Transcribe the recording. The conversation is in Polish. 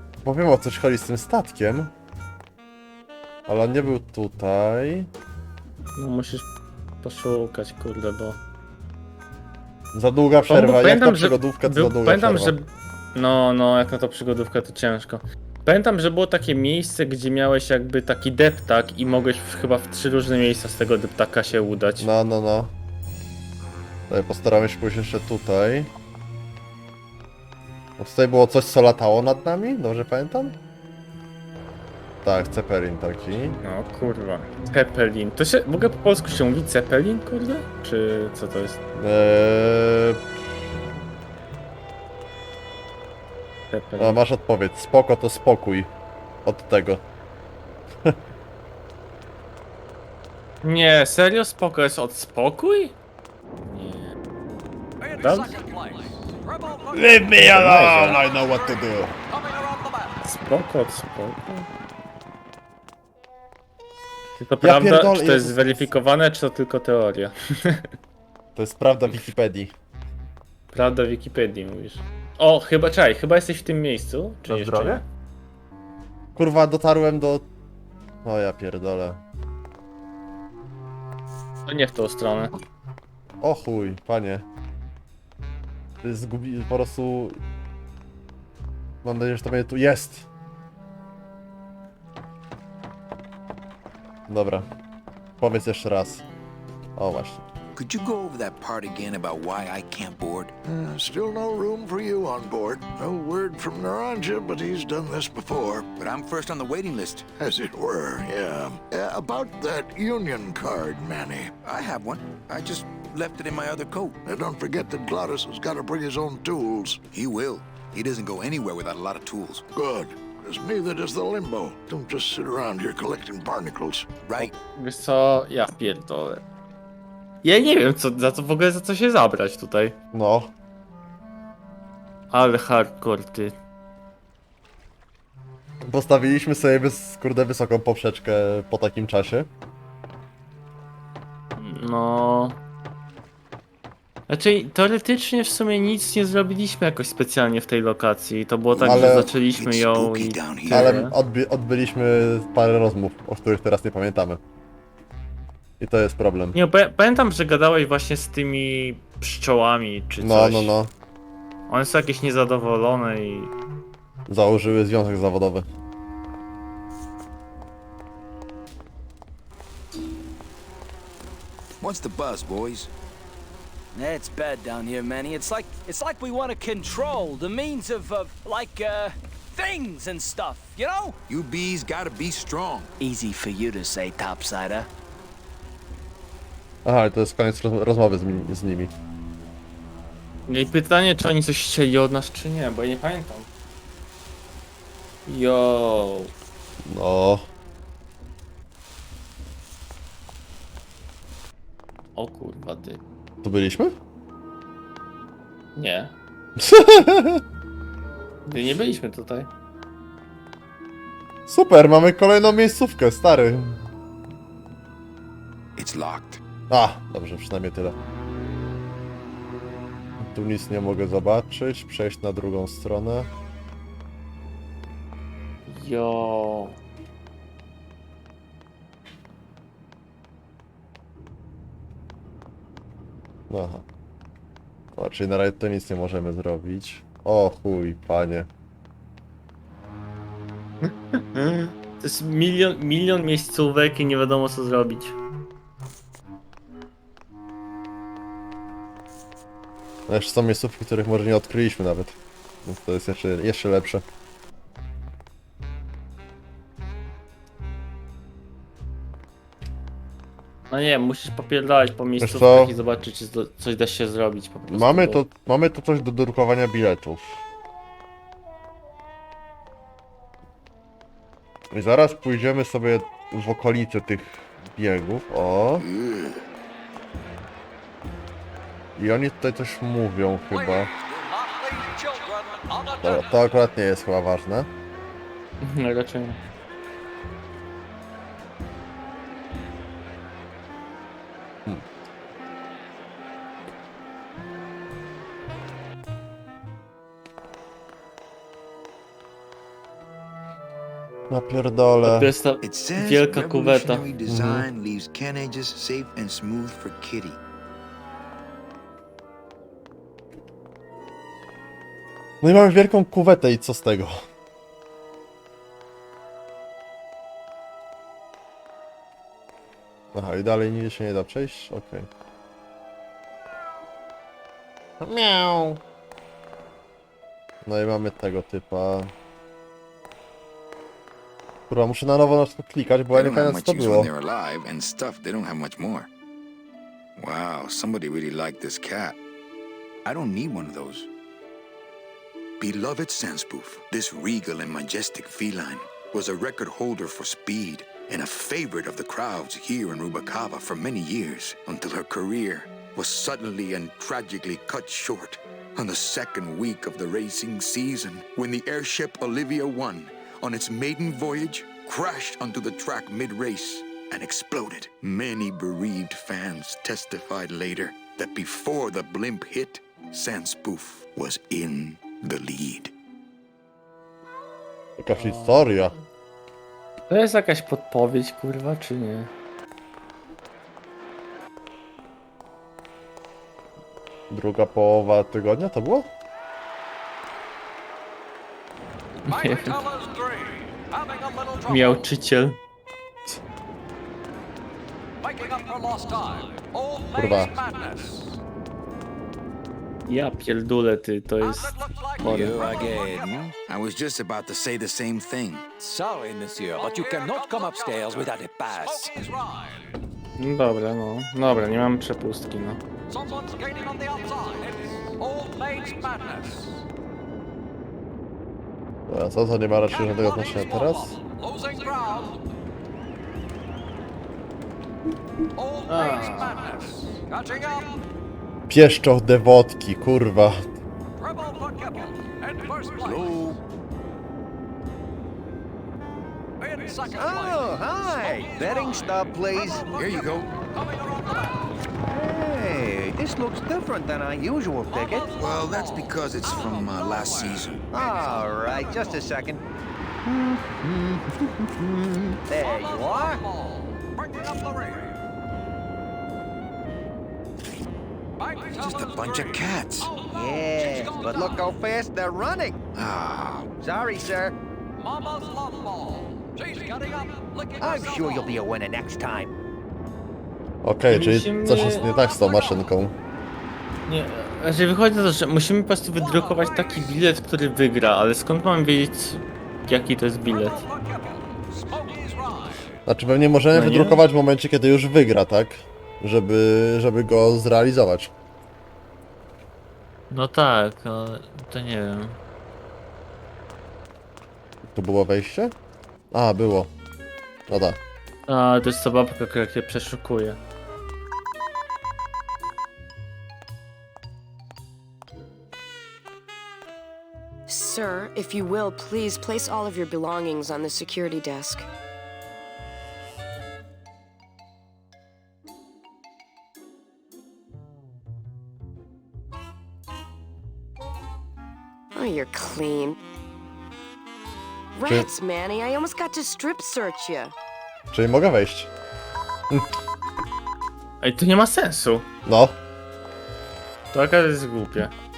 Bo wiem o coś chodzi z tym statkiem. Ale on nie był tutaj. No musisz poszukać, kurde, bo... Za długa przerwa, jak że przygodówka, to był, za długa Pamiętam, przerwa. że No, no, jak na to przygodówkę to ciężko. Pamiętam, że było takie miejsce, gdzie miałeś jakby taki deptak i mogłeś w, chyba w trzy różne miejsca z tego deptaka się udać. No, no, no. Tutaj postaramy się pójść jeszcze tutaj. Bo tutaj było coś, co latało nad nami? Dobrze pamiętam? Tak, Cepelin taki. No kurwa. Cepelin. To się, mogę po polsku się mówi Cepelin, kurde? Czy co to jest? Eee, A masz odpowiedź. Spoko to spokój. Od tego. Nie, serio? Spoko jest od spokój? Nie. Leave me alone! I know what to do. Spoko od spoko. Czy to prawda? pierdolę, czy to jest zweryfikowane, czy to tylko teoria? To jest prawda Wikipedii. Prawda Wikipedii mówisz. O, chyba, czekaj, chyba jesteś w tym miejscu? Czy Na jeszcze zdrowie? nie? Kurwa, dotarłem do... O ja pierdolę. To nie w tą stronę. O chuj, panie. Zgubi... po prostu... Mam nadzieję, że to będzie tu... Jest! Dobra. Powiedz jeszcze raz. O właśnie. Could you go over that part again about why I can't board? Uh, still no room for you on board. No word from Naranja, but he's done this before. But I'm first on the waiting list. As it were, yeah. Uh, about that union card, Manny. I have one. I just left it in my other coat. Now, don't forget that Gladys has got to bring his own tools. He will. He doesn't go anywhere without a lot of tools. Good. It's neither does the limbo. Don't just sit around here collecting barnacles. Right? Wiesz co, ja pierdolę. Ja nie wiem, co, za co w ogóle za co się zabrać tutaj. No. Ale hardcore, ty. Postawiliśmy sobie wys... kurde wysoką poprzeczkę po takim czasie. No. Znaczy, teoretycznie w sumie nic nie zrobiliśmy jakoś specjalnie w tej lokacji. To było tak, Ale że zaczęliśmy ją i... Ale odby odbyliśmy parę rozmów, o których teraz nie pamiętamy. I to jest problem. Nie, pa- pamiętam, że gadałeś właśnie z tymi pszczołami czy No, coś. no, no. One są jakieś niezadowolone i... Założyły związek zawodowy. What's the buzz, boys? It's bad down here, Manny. It's like it's like we want to control the means of, of like uh things and stuff, you know? You bees gotta be strong. Easy for you to say, topsider. Aha, to jest koniec roz rozmowy z, mi z nimi. I pytanie, czy oni coś chcieli od nas, czy nie, bo ja nie pamiętam. Yo. No. O kurwa, ty. Tu byliśmy? Nie. Ty nie byliśmy tutaj. Super, mamy kolejną miejscówkę, stary. It's locked. A, dobrze, przynajmniej tyle. Tu nic nie mogę zobaczyć, przejść na drugą stronę. Yo. Aha. O, czyli na razie to nic nie możemy zrobić. O chuj, panie. To jest milion, milion miejscówek i nie wiadomo co zrobić. No jeszcze są miejscówki, których może nie odkryliśmy nawet. Więc to jest jeszcze, jeszcze lepsze. No nie, musisz popierdalać po co? miejscówkach i zobaczyć, czy zdo- coś da się zrobić po prostu. Mamy to, mamy to coś do drukowania biletów. I zaraz pójdziemy sobie w okolice tych biegów. O. I oni tutaj coś mówią chyba. Dobra, to akurat nie jest chyba ważne. No raczej nie. Napierdolę. To jest ta wielka kuweta. revolutionary No i mamy wielką kuwetę i co z tego? Aha, i dalej nigdzie się nie da przejść? Okej. Miau. No i mamy tego typa. Kurwa, muszę na nowo na to klikać, bo ja nie pamiętam co to było. Wow, somebody really liked this cat. I don't need one of those. Beloved Sandspoof, this regal and majestic feline was a record holder for speed and a favorite of the crowds here in Rubacava for many years until her career was suddenly and tragically cut short on the second week of the racing season when the airship Olivia 1 on its maiden voyage crashed onto the track mid-race and exploded. Many bereaved fans testified later that before the blimp hit, Sandspoof was in Jakaś historia. To jest jakaś podpowiedź, kurwa, czy nie? Druga połowa tygodnia to było? Miałczyciel. Kurwa. Ja pierdolę ty, to jest... chory. You again? I was just about to say the same thing. Sorry, monsieur, but you cannot come upstairs without a pass. No dobra, no. Dobra, nie mam przepustki, no. Someone's gaining on the outside. It's Old Maid's Madness. A co, to nie ma raczej żadnego znaczenia teraz? Losing ground. Old Maid's Madness. Catching up. Pieszczoch dewotki, kurwa. Rebel for Kibble. In first place. In second place. Oh, hi. Betting stub, please. Here you go. Coming around the back. Hey, this looks different than our usual ticket. Well, that's because it's from uh, last season. All right, just a second. There you are. Just a bunch of cats. Yeah, but look how fast they're running. Ah, Sorry, sir. Mama's love ball. She's getting up, licking I'm herself sure you'll off. be a winner next time. Okej, czyli Musimy- coś jest nie tak z tą maszynką. Nie, znaczy wychodzi na to, że musimy po prostu wydrukować taki bilet, który wygra, ale skąd mam wiedzieć, jaki to jest bilet? Smokey's Ride. Znaczy pewnie możemy No nie? wydrukować w momencie, kiedy już wygra, tak? Żeby, żeby go zrealizować. No tak, ale to nie wiem. Tu było wejście? A, było. No tak. A, to jest ta babka, która się przeszukuje. Sir, if you will, please place all of your belongings on the security desk. Oh, you're clean. Rats, Manny, I almost got to strip search you. Czyli mogę wejść. Ej, to nie ma sensu. No. To jaka jest głupie.